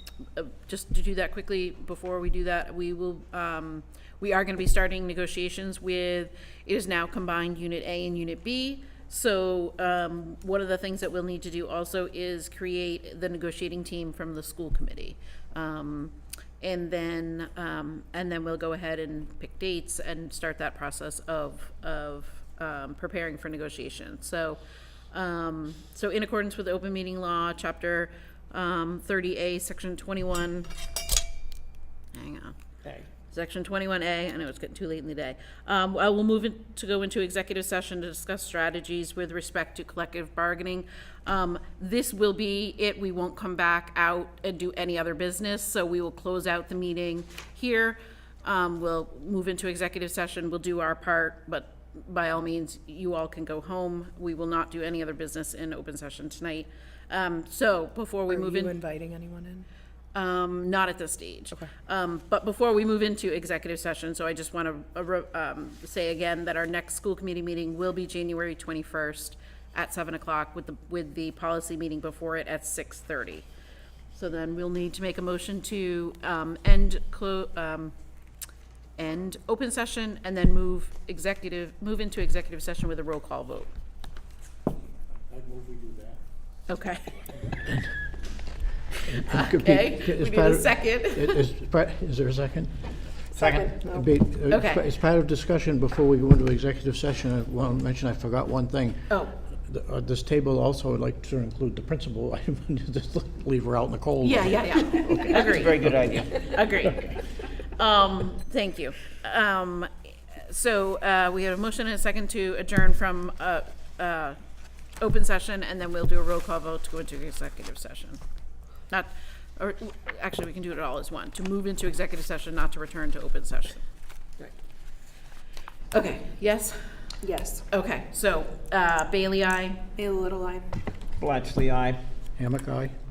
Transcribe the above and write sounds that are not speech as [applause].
uh, just to do that quickly, before we do that, we will, um, we are going to be starting negotiations with, it is now combined Unit A and Unit B. So, um, one of the things that we'll need to do also is create the negotiating team from the school committee. Um, and then, um, and then we'll go ahead and pick dates and start that process of, of, um, preparing for negotiation. So, um, so in accordance with the open meeting law, chapter, um, thirty A, section twenty-one, hang on. Okay. Section twenty-one A, I know it's getting too late in the day. Um, I will move in- to go into executive session to discuss strategies with respect to collective bargaining. Um, this will be it, we won't come back out and do any other business, so we will close out the meeting here. Um, we'll move into executive session, we'll do our part, but by all means, you all can go home. We will not do any other business in open session tonight. Um, so before we move in. inviting anyone in? Um, not at this stage. Um, but before we move into executive session, so I just want to, um, say again that our next school committee meeting will be January twenty-first at seven o'clock with the, with the policy meeting before it at six thirty. So then we'll need to make a motion to, um, end clo- um, end open session and then move executive, move into executive session with a roll call vote. I move we do that. Okay. Okay, we need a second. Is, is part- is there a second? Second. No. Be- uh, Okay. It's part of discussion before we go into executive session. I want to mention, I forgot one thing. Oh, The- uh, This table also would like to include the principal. [laughs] I wouldn't Just leave her out in the cold. yeah, yeah, yeah. Agreed. Very good idea. Agreed. Um, thank you. Um, so, uh, we have a motion and a second to adjourn from, uh, uh, open session, and then we'll do a roll call vote to go into executive session. Not, or, actually, we can do it all as one, to move into executive session, not to return to open session. Okay, yes? Yes. Okay, so, uh, Bailey, I. A little line. Blatchley, aye. Hammock eye?